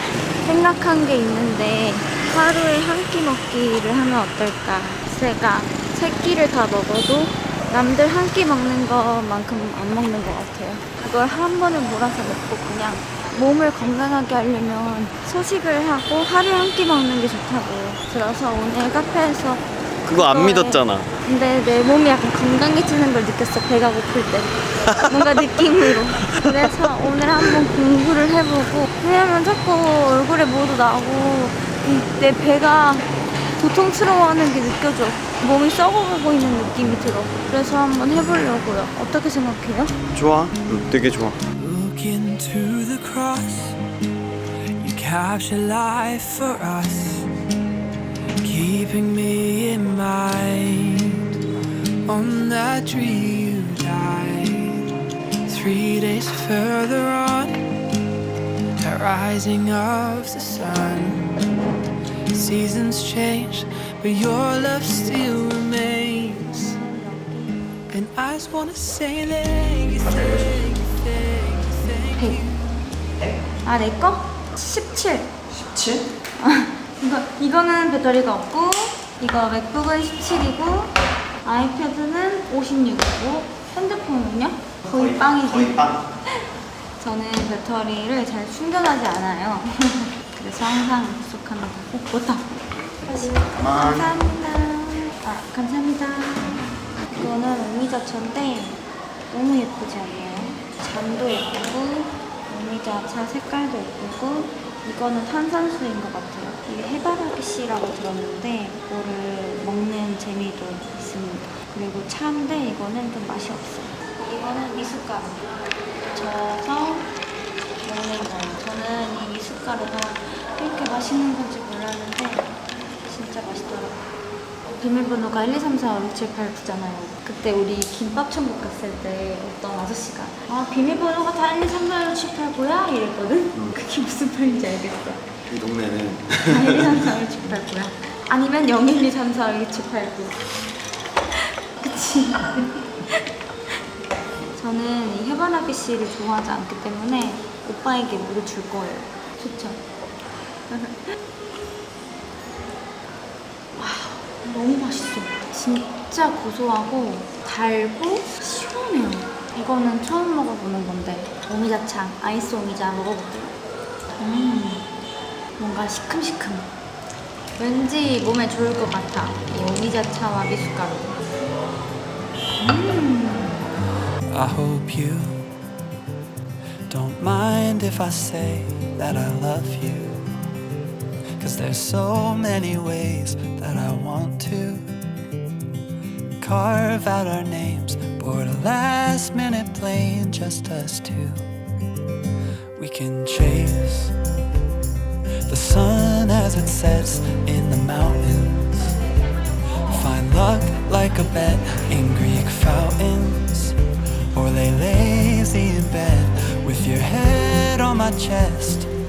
생각한 게 있는데 하루에 한 끼 먹기를 하면 어떨까? 제가 세 끼를 다 먹어도 남들 한 끼 먹는 것만큼 안 먹는 것 같아요. 그걸 한 번에 몰아서 먹고 그냥 몸을 건강하게 하려면 소식을 하고 하루에 한 끼 먹는 게 좋다고 들어서 오늘 카페에서 그거 안. 믿었잖아. 근데 내 몸이 약간 건강해지는 걸 느꼈어. 배가 고플 때. 뭔가 느낌으로. 그래서 오늘 한번 공부를 해보고. 왜냐면 자꾸 얼굴에 뭐도 나고, 이 내 배가 고통스러워하는 게 느껴져. 몸이 썩어가고 있는 느낌이 들어. 그래서 한번 해보려고요. 어떻게 생각해요? 좋아. 응, 되게 좋아. Look into the cross. You capture life for us, keeping me in mind. On that tree you died. Three days further on, the rising of the sun. Seasons change, but your love still remains. And I just wanna say thank you, thank you, thank you, thank you. 100. 아, 내 거? 17. 17? 이거, 이거는 배터리가 없고, 이거 맥북은 17이고, 아이패드는 56이고, 핸드폰은요? 거의 빵이지. 빵. 저는 배터리를 잘 충전하지 않아요. 그래서 항상. 오, 왔다. 가만. 감사합니다. 아, 감사합니다. 이거는 오미자차인데 너무 예쁘지 않나요? 잔도 예쁘고 오미자차 색깔도 예쁘고 이거는 탄산수인 것 같아요. 이게 해바라기 씨라고 들었는데 이거를 먹는 재미도 있습니다. 그리고 차인데 이거는 좀 맛이 없어요. 이거는 미숫가루. 저어서 거예요. 저는 이 미숫가루가 이렇게 맛있는 건지 몰랐는데 진짜 맛있더라고요. 비밀번호가 1, 2, 3, 4, 5, 6, 7, 8, 9잖아요. 그때 우리 김밥 천국 갔을 때 어떤 아저씨가 아 비밀번호가 다 1, 2, 3, 4, 5, 6, 7, 8, 9야? 이랬거든? 그게 무슨 말인지 알겠어. 이 동네는 아, 1, 2, 3, 4, 5, 6, 7, 8, 9야. 아니면 0, 1, 2, 3, 4, 5, 6, 7, 8, 9. 그치. 저는 이 해바라기 씨를 좋아하지 않기 때문에 오빠에게 물을 줄 거예요. 좋죠? 와, 너무 맛있어. 진짜 고소하고 달고 시원해요. 이거는 처음 먹어보는 건데 오미자차, 아이스 오미자 먹어볼게요. 음, 뭔가 시큼시큼. 왠지 몸에 좋을 것 같아. 이 오미자차와 미숫가루. I hope you don't mind if I say that I love you. Cause there's so many ways that I want to carve out our names, board a last minute plane, just us two. We can chase the sun as it sets in the mountains. Find luck like a bet in Greek fountains. Or lay lazy in bed with your head on my chest.